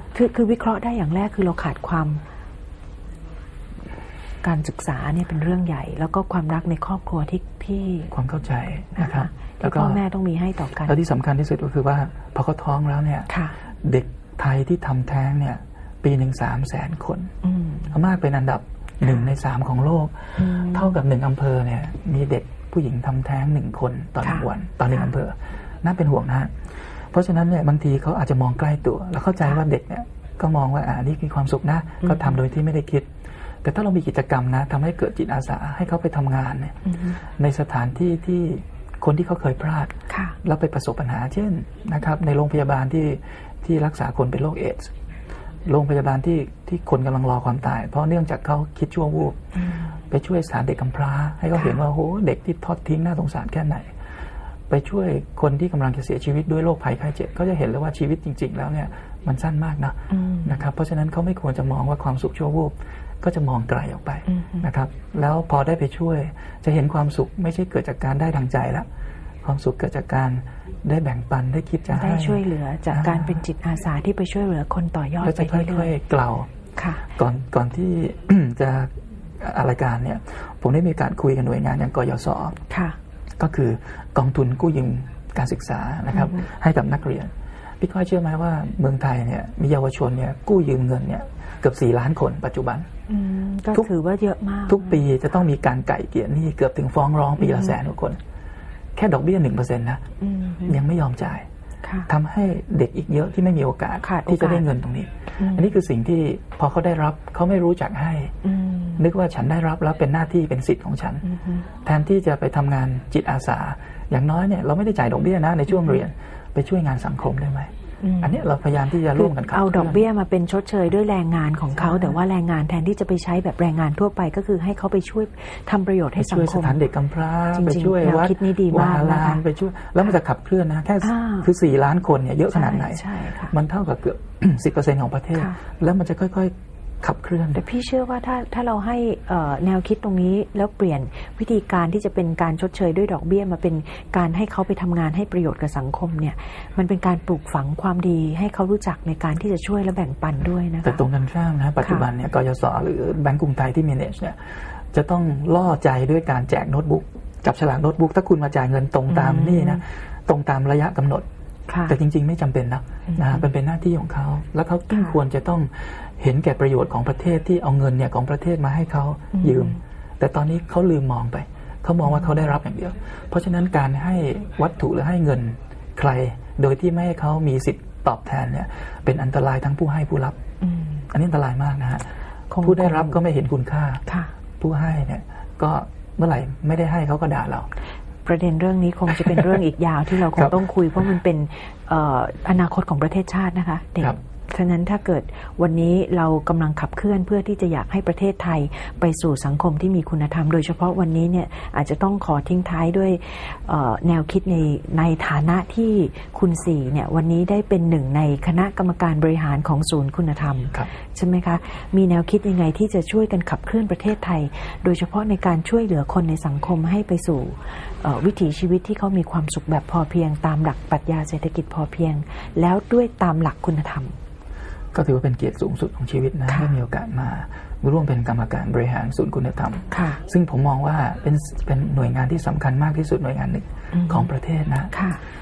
คือคือวิเคราะห์ได้อย่างแรกคือเราขาดความ การศึกษาเนี่ยเป็นเรื่องใหญ่ แล้วก็ความรักในครอบครัวที่ที่ความเข้าใจนะนะครัคะบที่พ่อแม่ต้องมีให้ต่อกันแล้วที่สำคัญที่สุดก็คือว่าพอเขาท้องแล้วเนี่ยค่ะเด็ก ไทยที่ทำแท้งเนี่ย ปีหนึ่งสามแสนคนอืมมากเป็นอันดับหนึ่งในสามของโลกอืมเท่ากับหนึ่งอำเภอเนี่ย มีเด็กผู้หญิงทำแท้งหนึ่งคนต่อหนึ่งค่ะวันต่อหนึ่งค่ะอำเภอ น่าเป็นห่วงนะฮะเพราะฉะนั้นเนี่ยบางทีเขาอาจจะมองใกล้ตัว แล้วเข้าใจว่าเด็กเนี่ยก็มองว่าอ่านี่คือความสุขนะเขาทำโดยที่ไม่ได้คิด แต่ถ้าเรามีกิจกรรมนะทำให้เกิดจิตอาสาให้เขาไปทำงานเนี่ยอืมในสถานที่ที่ คนที่เขาเคยพลาดค่ะแล้วไปประสบปัญหาเช่นนะครับ ในโรงพยาบาลที่ที่รักษาคนเป็นโรคเอดส์โรงพยาบาลที่ที่คนกำลังรอความตาย เพราะเนื่องจากเขาคิดชั่ววูบอืมไปช่วยสถานเด็กกำพร้า ให้เขาค่ะเห็นว่าโหเด็กที่ทอดทิ้งน่าสงสารแค่ไหน ไปช่วยคนที่กำลังจะเสียชีวิตด้วยโรคภัยไข้เจ็บก็จะเห็นเลยว่าชีวิตจริง ๆ แล้วเนี่ยมันสั้นมากนะอืมนะครับเพราะฉะนั้นเขาไม่ควรจะมองว่าความสุขชั่ววูบ ก็จะมองไกลออกไปอืมนะครับ แล้วพอได้ไปช่วยจะเห็นความสุขไม่ใช่เกิดจากการได้ดังใจละความสุขเกิดจากการได้แบ่งปันได้คิดจะให้ได้ช่วยเหลือจากการเป็นจิตอาสาที่ไปช่วยเหลือคนต่อยอดแล้วไปจะค่เรื่ออยยๆเกล่าวๆค่ะก่อนก่อนที่จะอารายการเนี่ย ผมได้มีการคุยกับหน่วยงานอย่างกยศค่ะก็คือกองทุนกู้ยืมการศึกษานะครับอือฮึให้กับนักเรียนพี่ก้อยเชื่อไหมว่าเมืองไทยเนี่ยมีเยาวชนเนี่ยกู้ยืมเงินเนี่ย เกือบ 4 ล้านคนปัจจุบันอืมก็ทุกถือว่าเยอะมาก ทุกปีจะต้องมีการไก่เกลี่ยหนี้เกือบถึงฟ้องร้องปีละแสนกว่าคน แค่ดอกเบี้ยหนึ่งเปอร์เซ็นต์นะอืมยังไม่ยอมจ่ายค่ะทำให้เด็กอีกเยอะที่ไม่มีโอกาสขาดที่จะได้โอกาสเงินตรงนี้อืมอันนี้คือสิ่งที่พอเขาได้รับเขาไม่รู้จักให้อืมนึกว่าฉันได้รับแล้วเป็นหน้าที่เป็นสิทธิ์ของฉันอืมอืมแทนที่จะไปทำงานจิตอาสา อย่างน้อยเนี่ยเราไม่ได้จ่ายดอกเบี้ยนะในช่วงเรียนไปช่วยงานสังคมได้ไหม อืมอันเนี้ยเราพยายามที่จะคืร่อวมกันขับเอาดอกคลื่นเบี้ยมาเป็นชดเชยด้วยแรงงานของเขาใช่แต่ว่าแรงงานแทนที่จะไปใช้แบบแรงงานทั่วไป ก็คือให้เขาไปช่วยทำประโยชน์ไปให้สัช่งวยคสมถานเด็กกำพร้าจริงๆไปช่วยแนววัดคิดนี้ดีมากวนะคะลไปช่วยแล้วมันจะขับเคลื่อนนะแค่อ่าคือสี่ล้านคนเนี่ยเยอะขนาดไหนใช่ค่ะมันเท่ากับเกือบสิบเปอร์เซ็นของประเทศค่ะแล้วมันจะค่อยๆ ขับเคลื่อน แต่พี่เชื่อว่าถ้าถ้าเราให้เอ่อแนวคิดตรงนี้แล้วเปลี่ยนวิธีการที่จะเป็นการชดเชยด้วยดอกเบี้ยมาเป็นการให้เขาไปทำงานให้ประโยชน์กับสังคมเนี่ยมันเป็นการปลูกฝังความดีให้เขารู้จักในการที่จะช่วยและแบ่งปันด้วยนะคะแต่ตรงกันข้ามนะปัจจุบันเนี่ยกยศหรือแบงก์กรุงไทยที่ manage เนี่ยจะต้องล่อใจด้วยการแจกโน้ตบุ๊กจับฉลากโน้ตบุ๊กถ้าคุณมาจ่ายเงินตรงตามอืมนี่นะตรงตามระยะกำหนดค่ะ แต่จริง ๆ ไม่จำเป็นนะอืมนะฮะมันเป็นหน้าที่ของเขา แล้วเขาต้องค่ะควรจะต้องเห็นแก่ประโยชน์ของประเทศที่เอาเงินเนี่ยของประเทศมาให้เขาอืมยืม แต่ตอนนี้เขาลืมมองไป เขามองว่าเขาได้รับอย่างเดียว เพราะฉะนั้นการให้วัตถุหรือให้เงินใคร โดยที่ไม่ให้เขามีสิทธิ์ตอบแทนเนี่ย เป็นอันตรายทั้งผู้ให้ผู้รับอืมอันนี้อันตรายมากนะฮะคงผู้ได้รับก็ไม่เห็นคุณค่าค่ะผู้ให้เนี่ย ก็เมื่อไหร่ไม่ได้ให้เขาก็ด่าเรา ประเด็นเรื่องนี้คงจะเป็นเรื่องอีกยาวที่เราคคงรับต้องคุยเพราะมันเป็นเอ่ออนาคตของประเทศชาตินะคะเด็กครับ ฉะนั้นถ้าเกิดวันนี้เรากำลังขับเคลื่อนเพื่อที่จะอยากให้ประเทศไทยไปสู่สังคมที่มีคุณธรรม โดยเฉพาะวันนี้เนี่ยอาจจะต้องขอทิ้งท้ายด้วยเอ่อแนวคิดในในฐานะที่คุณสี่เนี่ยวันนี้ได้เป็นหนึ่งในคณะกรรมการบริหารของศูนย์คุณธรรมครับใช่ไหมคะมีแนวคิดยังไงที่จะช่วยกันขับเคลื่อนประเทศไทย โดยเฉพาะในการช่วยเหลือคนในสังคมให้ไปสู่เอ่อวิถีชีวิตที่เขามีความสุขแบบพอเพียง ตามหลักปรัชญาเศรษฐกิจพอเพียง แล้วด้วยตามหลักคุณธรรม ก็ถือว่าเป็นเกียรติสูงสุดของชีวิตนะค่ะได้มีโอกาสมาร่วมเป็นกรรมการบริหารศูนย์คุณธรรมค่ะซึ่งผมมองว่าเป็นเป็นหน่วยงานที่สำคัญมากที่สุดหน่วยงานหนึ่งอืมของประเทศนะค่ะ